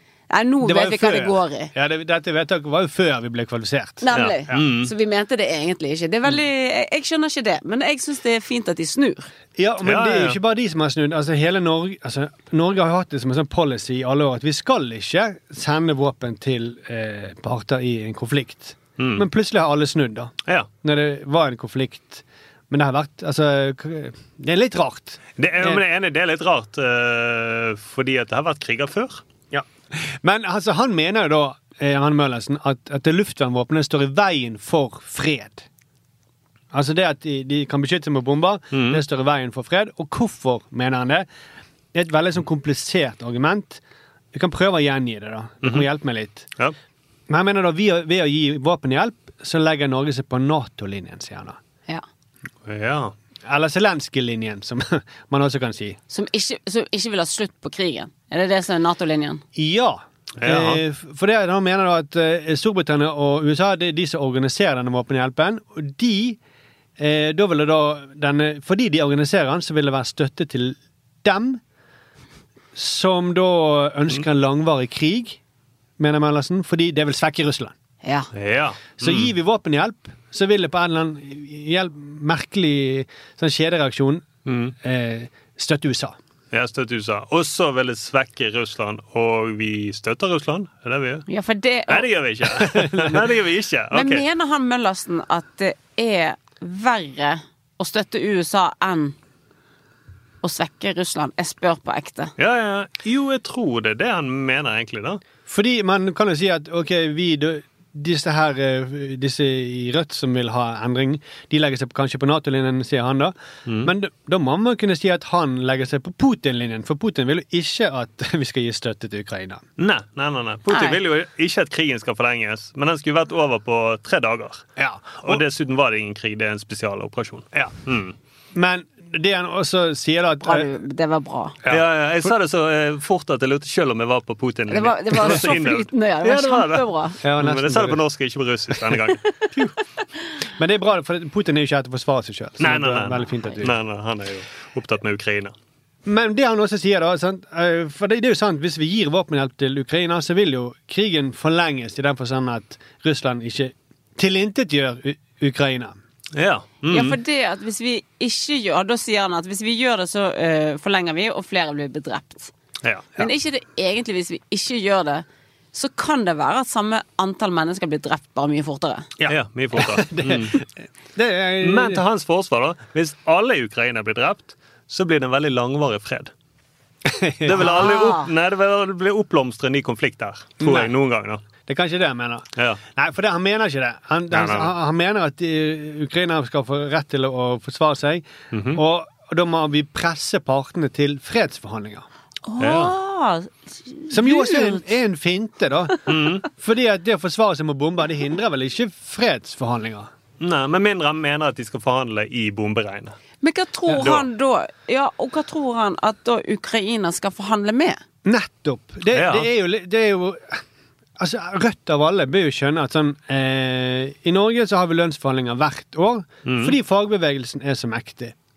Nei, nå Det var vet jo vi hva det går i. Ja, det, dette vedtaket var jo før vi ble kvalifisert. Nemlig. Ja. Mm. Så vi mente det egentlig ikke. Det er veldig, jeg, jeg skjønner ikke det, men jeg syns det er fint at de snur. Ja, men Ja, ja, det er jo ja. ikke bare de som har snudd. Altså, hele Norge, altså, Norge har jo hatt det som en sånn policy i alle år at vi skal ikke sende våpen til eh, parter i en konflikt. Mm. Men plutselig har alle snudd, da. ja. Når det var en konflikt. Men det har vært Altså, k- det er litt rart. Det er, men jeg er enig, det er litt rart, eh, fordi at det har vært kriger før. Men altså, han mener jo da, eh, han Møllersen, at, at det luftvernvåpenet står i veien for fred. Altså det at de, de kan beskytte seg mot bomber, det står i veien for fred. Og hvorfor mener han det? Det er et veldig sånn komplisert argument. Vi kan prøve å gjengi det, da. Du må hjelpe meg litt. Ja. Men han mener da, ved, å- ved å gi våpenhjelp, så legger Norge seg på Nato-linjen, sier han da. Ja. Ja. Eller Zelenskyj-linjen, som man også kan si. Som ikke, som ikke vil ha slutt på krigen. Er det det som er Nato-linjen? Ja. Ja. Eh, For det han mener da at eh, Storbritannia og USA det er de som organiserer denne våpenhjelpen. Og de, eh, da vil det da denne, Fordi de organiserer den, så vil det være støtte til dem som da ønsker en langvarig krig, mener Mellersen, fordi det vil svekke Russland. Ja. ja. Så gir vi våpenhjelp, så vil det på en eller annen hjelp, merkelig sånn kjedereaksjon eh, støtte USA. Jeg støtter USA. Og så vil det svekke Russland, og vi støtter Russland? Er det vi gjør? ja for det, Nei, det gjør vi ikke. Nei, det gjør vi ikke. Men Ok. mener han Møllersen at det er verre å støtte USA enn å svekke Russland? Jeg spør på ekte. Ja, ja. Jo, jeg tror det er det han mener, egentlig. da. Fordi man kan jo si at ok, vi dø- disse her, eh, disse i Rødt som vil ha endring, de legger seg på- kanskje på Nato-linjen, sier han da. Mm. Men da- da må man kunne si at han legger seg på Putin-linjen, for Putin vil jo ikke at vi skal gi støtte til Ukraina. Nei, nei, nei. nei. Nei. Putin vil jo ikke at krigen skal forlenges, men den skulle vært over på tre dager. Ja, Og dessuten var det ingen krig, det er en spesialoperasjon. Ja. Mm. Men det han også sier da at eh, Bra, Eh. du. Det var bra. Ja. Ja, jeg sa det så eh, fort at jeg lurte sjøl om jeg var på Putin. Det var, det var så flytende. Ja. Det var kjempebra. Ja, nesten Men jeg sa det på på norsk, ikke på russisk denne gangen. russ. Men det er bra, for Putin er jo ikke her til å forsvare seg sjøl. Nei, nei, nei, nei. Veldig fint at du nei, nei. Han er jo opptatt med Ukraina. Men det han også sier, da sant? eh, For det, det er jo sant, hvis vi gir våpenhjelp til Ukraina, så vil jo krigen forlenges i den forstand at Russland ikke tilintetgjør U- Ukraina. Ja. Mm. Ja, for det at hvis vi ikke gjør Da sier han at hvis vi gjør det, så eh, forlenger vi, og flere blir drept. ja. Men er ikke det egentlig hvis vi ikke gjør det, så kan det være at samme antall mennesker blir drept bare mye fortere. Ja. ja, mye fortere. Mm. Det er, Men til hans forsvar, da. Hvis alle i Ukraina blir drept, så blir det en veldig langvarig fred. Det vil aldri opp, nei, det vil bli oppblomstre en ny konflikt der, tror jeg, noen gang. da. det er kanskje det han mener. Ja. Nei, for det, han mener ikke det. Han, Nei, han, nei, nei. han, han mener at eh, Ukraina skal få rett til å forsvare seg, Mhm. og, og da må vi presse partene til fredsforhandlinger. Ja. Åh, Som jo også er en, er en finte, da. Mhm. Fordi at det å forsvare seg med bomber, det hindrer vel ikke fredsforhandlinger? Nei, Med mindre han mener at de skal forhandle i bomberegnet. Men hva tror Ja. han da Ja, og hva tror han at da Ukraina skal forhandle med? Nettopp. Det, Ja. det, er jo, li- det er jo Altså, Rødt av alle bør jo skjønne at sånn eh, I Norge så har vi lønnsforhandlinger hvert år fordi fagbevegelsen er så mektig.